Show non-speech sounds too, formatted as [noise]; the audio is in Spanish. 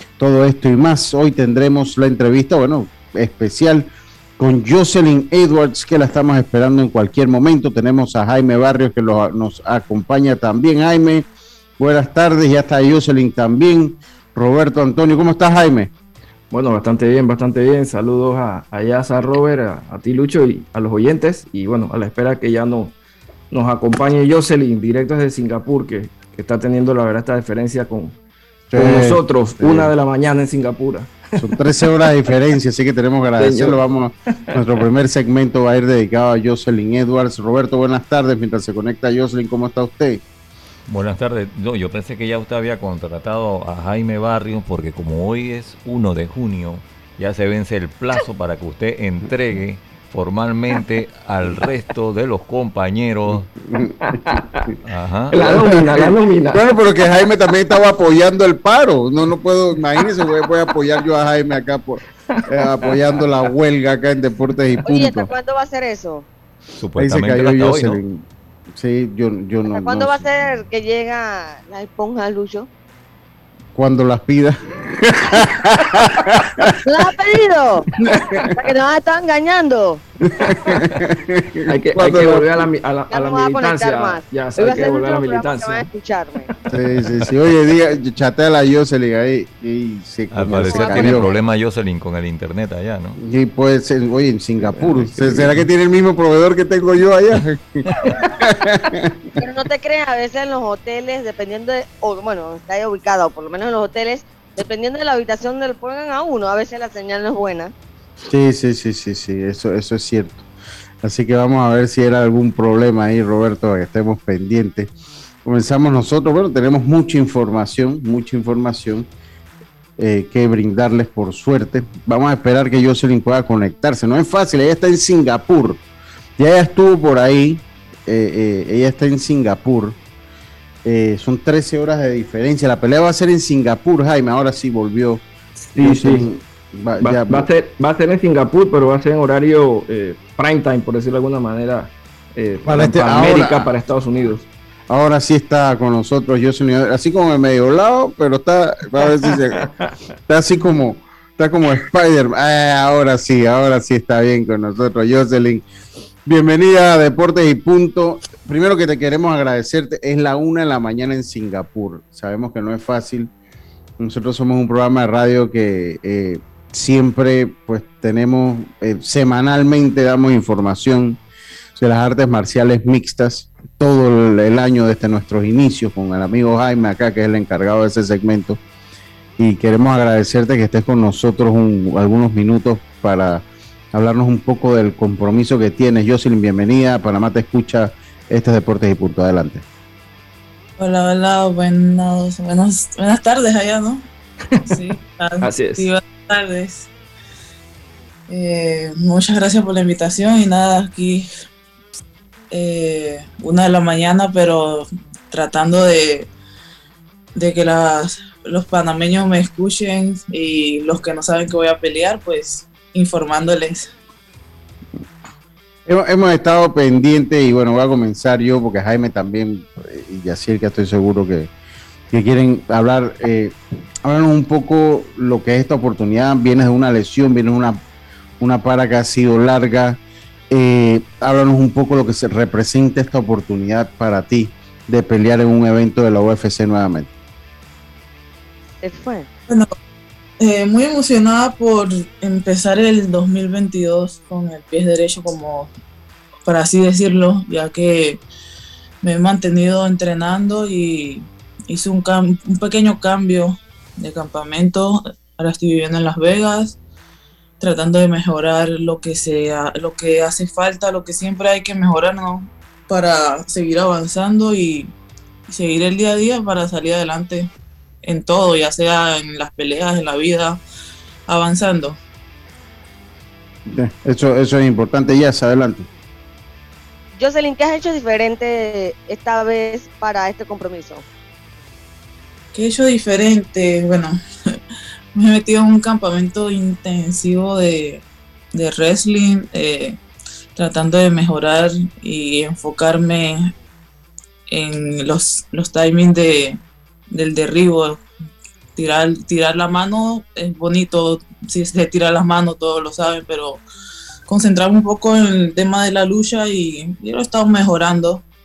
Todo esto y más. Hoy tendremos la entrevista, bueno, especial con Jocelyn Edwards, que la estamos esperando en cualquier momento. Tenemos a Jaime Barrios, que nos acompaña también. Jaime, buenas tardes. Ya está Jocelyn también. Roberto Antonio, ¿cómo estás, Jaime? Bueno, bastante bien, bastante bien. Saludos a, a Yasa, Robert, a, ti, Lucho, y a los oyentes. Y bueno, a la espera que ya no, nos acompañe Jocelyn, directo desde Singapur, que, está teniendo la verdad esta diferencia con, nosotros, una de la mañana en Singapur. Son 13 horas de diferencia, así que tenemos que agradecerlo. Vamos, nuestro primer segmento va a ir dedicado a Jocelyn Edwards. Roberto, buenas tardes. Mientras se conecta Jocelyn, ¿cómo está usted? Buenas tardes. No, yo pensé que ya usted había contratado a Jaime Barrios porque como hoy es 1 de junio, ya se vence el plazo para que usted entregue formalmente al resto de los compañeros. Ajá. La nómina, la nómina. Bueno, pero que Jaime también estaba apoyando el paro. No, no puedo, imagínense, voy, a apoyar yo a Jaime acá por, eh, apoyando la huelga acá en Deportes y Oye, ¿hasta cuándo va a ser eso? Supuestamente hasta hoy, ¿no? Sí, yo, yo no. ¿Cuándo va a ser que llega la esponja, Lucho? cuando las pida. [laughs] ¿Las ha pedido? [laughs] que nos está engañando. [laughs] hay, que, hay que volver a la, a la, a la militancia. Ya, hay que volver a la militancia. a escucharme. Sí, sí, sí. Oye, diga, chatea a la Jocelyn ahí. Y se Al parecer tiene problema Jocelyn con el internet allá, ¿no? Y puede ser, oye, en Singapur. ¿Será que tiene el mismo proveedor que tengo yo allá? Pero no te creas, a veces en los hoteles, dependiendo de, o bueno, está ahí ubicado, o por lo menos en los hoteles, dependiendo de la habitación donde lo pongan a uno, a veces la señal no es buena. Sí, sí, sí, sí, sí, eso, eso es cierto. Así que vamos a ver si era algún problema ahí, Roberto, para que estemos pendientes. Comenzamos nosotros, bueno, tenemos mucha información, mucha información eh, que brindarles por suerte. Vamos a esperar que Jocelyn pueda conectarse. No es fácil, ella está en Singapur. Ya ella estuvo por ahí, eh, eh, ella está en Singapur son 13 horas de diferencia. La pelea va a ser en Singapur, Jaime. Ahora sí volvió. Sí, sí. Va, a ser, va a ser en Singapur, pero va a ser en horario eh, prime time, por decirlo de alguna manera, eh, para, este, América, para Estados Unidos. Ahora sí está con nosotros Jocelyn, así como en medio lado, pero está, a ver si [laughs] está así como, está como Spider. Ah, ahora sí, ahora sí está bien con nosotros Jocelyn. Bienvenida a Deportes y Punto. Primero que te queremos agradecerte, es la una de la mañana en Singapur. Sabemos que no es fácil. Nosotros somos un programa de radio que eh, siempre pues tenemos, eh, semanalmente damos información de las artes marciales mixtas todo el, año desde nuestros inicios con el amigo Jaime acá, que es el encargado de ese segmento. Y queremos agradecerte que estés con nosotros algunos minutos para hablarnos un poco del compromiso que tienes. Jocelyn, bienvenida. Panamá te escucha. Este es Deportes y Punto. Adelante. Hola, hola. Buenas, buenas tardes allá, ¿no? Sí, [laughs] Así es. buenas tardes. Eh, muchas gracias por la invitación y nada, aquí eh, una de la mañana, pero tratando de, de que las, los panameños me escuchen y los que no saben que voy a pelear, pues informándoles. Hemos, estado pendientes y bueno, voy a comenzar yo porque Jaime también eh, y así que estoy seguro que, quieren hablar, eh, un poco lo que es esta oportunidad. Vienes de una lesión, vienes de una, una para que ha sido larga. Eh, háblanos un poco lo que se representa esta oportunidad para ti de pelear en un evento de la UFC nuevamente. Bueno, eh, muy emocionada por empezar el 2022 con el pie derecho, como para así decirlo, ya que me he mantenido entrenando y hice un, un pequeño cambio de campamento. Ahora estoy viviendo en Las Vegas, tratando de mejorar lo que sea, lo que hace falta, lo que siempre hay que mejorar, Para seguir avanzando y seguir el día a día para salir adelante en todo, ya sea en las peleas, en la vida, avanzando. Eso, eso es importante, ya, adelante. Jocelyn, ¿qué has hecho diferente esta vez para este compromiso? ¿Qué he hecho diferente? Bueno, [laughs] me he metido en un campamento intensivo de, de wrestling, eh, tratando de mejorar y enfocarme en los, los timings de, del derribo. Tirar, tirar la mano es bonito, si se tira las manos todos lo saben, pero concentrarme un poco en el tema de la lucha y lo he estado mejorando